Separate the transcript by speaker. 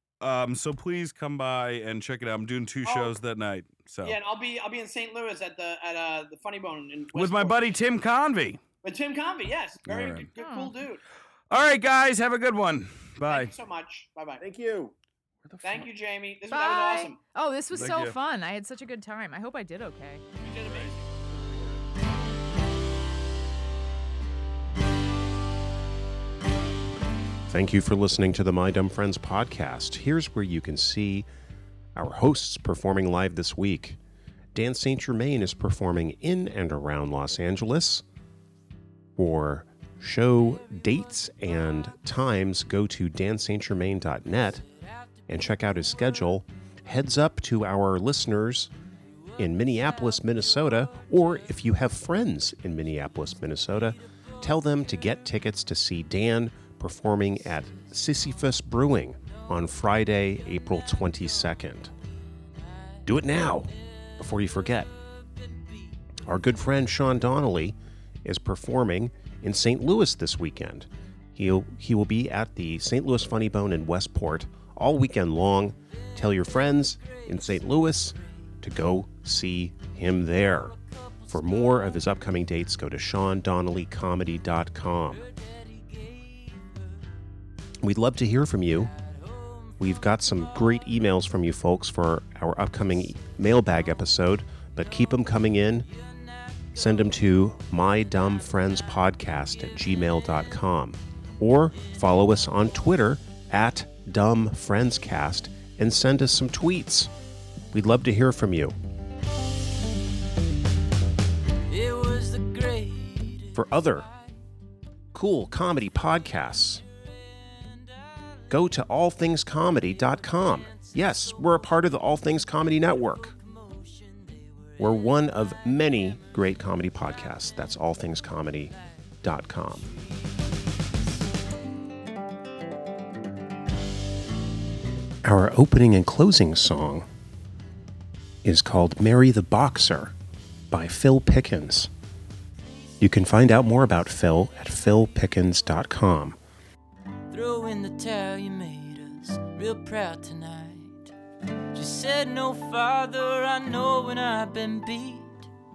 Speaker 1: Um, so please come by and check it out. I'm doing two
Speaker 2: Oh.
Speaker 1: shows that night. So
Speaker 2: Yeah, and I'll be I'll be in St. Louis at the at uh the Funny Bone in
Speaker 1: with my
Speaker 2: Westport.
Speaker 1: buddy Tim Convey.
Speaker 2: With Tim Convey, yes, very
Speaker 1: Alright.
Speaker 2: good, good,
Speaker 3: Oh.
Speaker 2: cool dude.
Speaker 1: All right, guys, have a good one. Bye.
Speaker 2: Thank you so much. Bye bye.
Speaker 4: Thank you.
Speaker 2: Thank you, Jamie. This
Speaker 3: Bye.
Speaker 2: that was awesome.
Speaker 3: Oh, this was
Speaker 1: Thank
Speaker 3: so
Speaker 1: you.
Speaker 3: fun. I had such a good time. I hope I did okay.
Speaker 2: You did amazing.
Speaker 5: Thank you for listening to the My Dumb Friends podcast. Here's where you can see our hosts performing live this week. Dan St. Germain is performing in and around Los Angeles. For show dates and times, go to danstgermain.net and check out his schedule. Heads up to our listeners in Minneapolis, Minnesota, or if you have friends in Minneapolis, Minnesota, tell them to get tickets to see Dan performing at Sisyphus Brewing on Friday, April 22nd. Do it now before you forget. Our good friend Sean Donnelly is performing in St. Louis this weekend. He'll, he will be at the St. Louis Funny Bone in Westport all weekend long. Tell your friends in St. Louis to go see him there. For more of his upcoming dates, go to SeanDonnellyComedy.com. We'd love to hear from you. We've got some great emails from you folks for our upcoming mailbag episode, but keep them coming in send them to mydumbfriendspodcast at gmail.com or follow us on Twitter at dumbfriendscast and send us some tweets. We'd love to hear from you.
Speaker 6: It was the great.
Speaker 5: For other cool comedy podcasts, go to allthingscomedy.com. Yes, we're a part of the All Things Comedy Network. We're one of many great comedy podcasts. That's allthingscomedy.com. Our opening and closing song is called Mary the Boxer by Phil Pickens. You can find out more about Phil at philpickens.com.
Speaker 6: Throw in the towel, you made us real proud tonight. She said, No, father, I know when I've been beat,